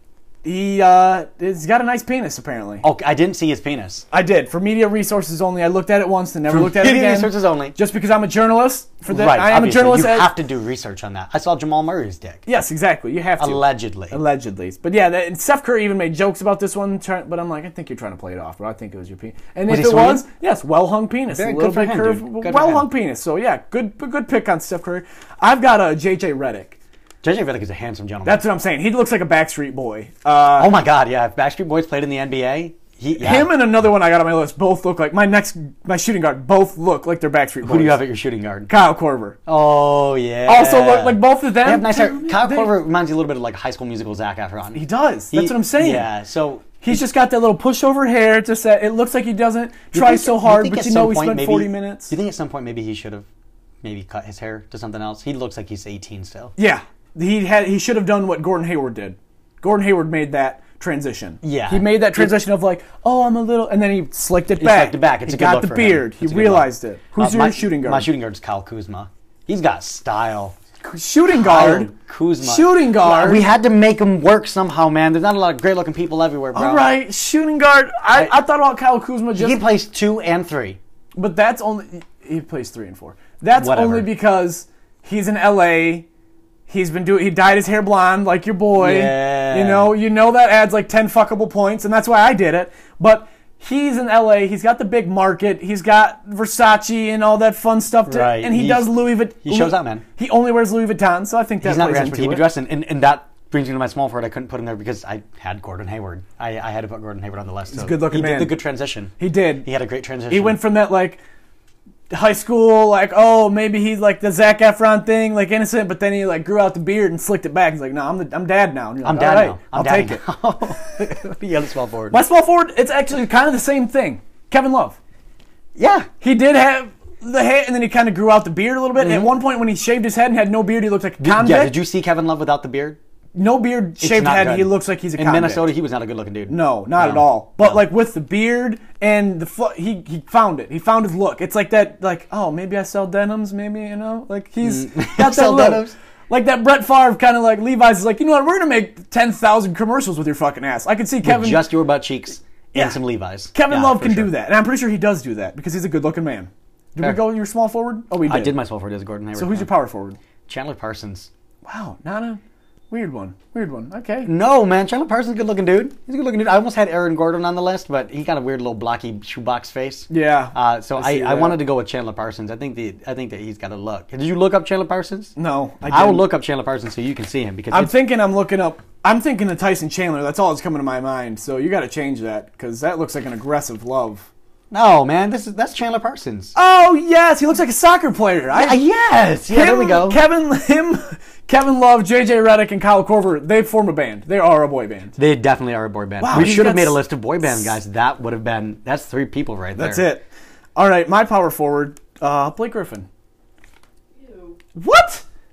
He uh, he's got a nice penis apparently. Oh, I didn't see his penis. I did for media resources only. I looked at it once and never looked at it Media again. resources only. Just because I'm a journalist for the right. I am a obviously. journalist. You at- have to do research on that. I saw Jamal Murray's dick. yes, exactly. You have to. Allegedly. Allegedly, but yeah, that, and Steph Curry even made jokes about this one. try- But I'm like, I think you're trying to play it off, bro. I think it was your penis. And Was if he it was, swinging? yes, well hung penis, Very a little good for bit him, curved, dude. Good for well him. hung penis. So yeah, good, good pick on Steph Curry. I've got a JJ Redick. JJ Redick is a handsome gentleman. That's what I'm saying. He looks like a Backstreet Boy. Uh, oh my God, yeah. If Backstreet Boys played in the NBA, he, yeah. Him and another one I got on my list both look like my next my shooting guard. Both look like they're Backstreet Boys. Who do you have at your shooting guard? Kyle Korver. Oh yeah. Also look like both of them. They have nice hair. dude, Kyle they- Korver reminds you a little bit of like High School Musical Zac Efron. He does. That's what I'm saying. Yeah. So He's just got that little pushover hair. Just that it looks like he doesn't try think- so hard, think but at you some know he point spent maybe- 40 minutes. You think at some point maybe he should have maybe cut his hair to something else? He looks like he's 18 still. Yeah, he had he should have done what Gordon Hayward did. Gordon Hayward made that transition. Yeah. he made that transition of like, oh, I'm a little, and then he slicked it back. slicked it back. It's he a good got look the for him. beard. It's a He good look. realized it. Who's Uh, your my- shooting guard? My shooting guard's Kyle Kuzma. He's got style. shooting guard. Kyle Kuzma. Uh, Shooting guard. We had to make him work somehow, man. There's not a lot of great looking people everywhere, bro. All right, shooting guard. I, I, I- thought about Kyle Kuzma just, He plays two and three. but that's only he plays three and four. That's Whatever. only because he's in L.A. He's been doing. He dyed his hair blonde like your boy. Yeah. You know, you know that adds like ten fuckable points, and that's why I did it. But he's in L.A. He's got the big market. He's got Versace and all that fun stuff. To, Right. And he He's- does Louis Vuitton. he shows out, man. He only wears Louis Vuitton, so I think that He's not plays eh? dressed, but into he be it. dressed, in- and, and that brings me to my small forward. I couldn't put him there because I had Gordon Hayward. I, I had to put Gordon Hayward on the list. He's a good-looking he man. did the good transition. He did. He had a great transition. He went from that like high school, like oh maybe he's like the Zac Efron thing, like innocent, but then he like grew out the beard and slicked it back. He's like, no, I'm the, I'm dad now. And you're I'm like, down "All right, now. I'm I'll down take it. now. it. yeah, the small forward. My small forward, it's actually kind of the same thing. Kevin Love, Yeah. he did have the hair, and then he kind of grew out the beard a little bit. At one point, when he shaved his head and had no beard, he looked like a convict. Mm-hmm. Yeah, did you see Kevin Love without the beard? no beard, It's shaved not head, good. he looks like he's a In convict. Minnesota, he was not a good looking dude. No, not No. at all. But No. like with the beard and the fl- he he found it. He found his look. It's like that. Like oh, maybe I sell denims. Maybe you know, like he's got that Mm. Sell look. denims. Like that Brett Favre kind of like Levi's is like you know what we're gonna make ten thousand commercials with your fucking ass. I can see Kevin Just your butt cheeks and Yeah. some Levi's. Kevin Yeah, Love for can sure. do that, and I'm pretty sure he does do that because he's a good looking man. Did Fair. we go your small forward? Oh, we did. I did my small forward as Gordon Hayward. So who's your power forward? Chandler Parsons? Wow, not a weird one. Weird one. Okay. No, man. Chandler Parsons is a good looking dude. He's a good looking dude. I almost had Aaron Gordon on the list, but he got a weird little blocky shoebox face. Yeah. Uh, so I, see I, that. wanted to go with Chandler Parsons. I think the I think that he's got a look. Did you look up Chandler Parsons? no, Mm, I, I will didn't. look up Chandler Parsons so you can see him because I'm it's- thinking I'm looking up. I'm thinking of Tyson Chandler. That's all that's coming to my mind. So you got to change that because that looks like an aggressive love. no man, this is that's Chandler Parsons. Oh yes, he looks like a soccer player. I, Ah, yes, yeah, there we him, go. Kevin, him, Kevin Love, J.J. Redick, and Kyle Korver. They form a band. They are a boy band. They definitely are a boy band. Wow, we he's should got have made a s- list of boy band guys. That would have been that's three people right there. That's it. All right, my power forward, uh, Blake Griffin. What?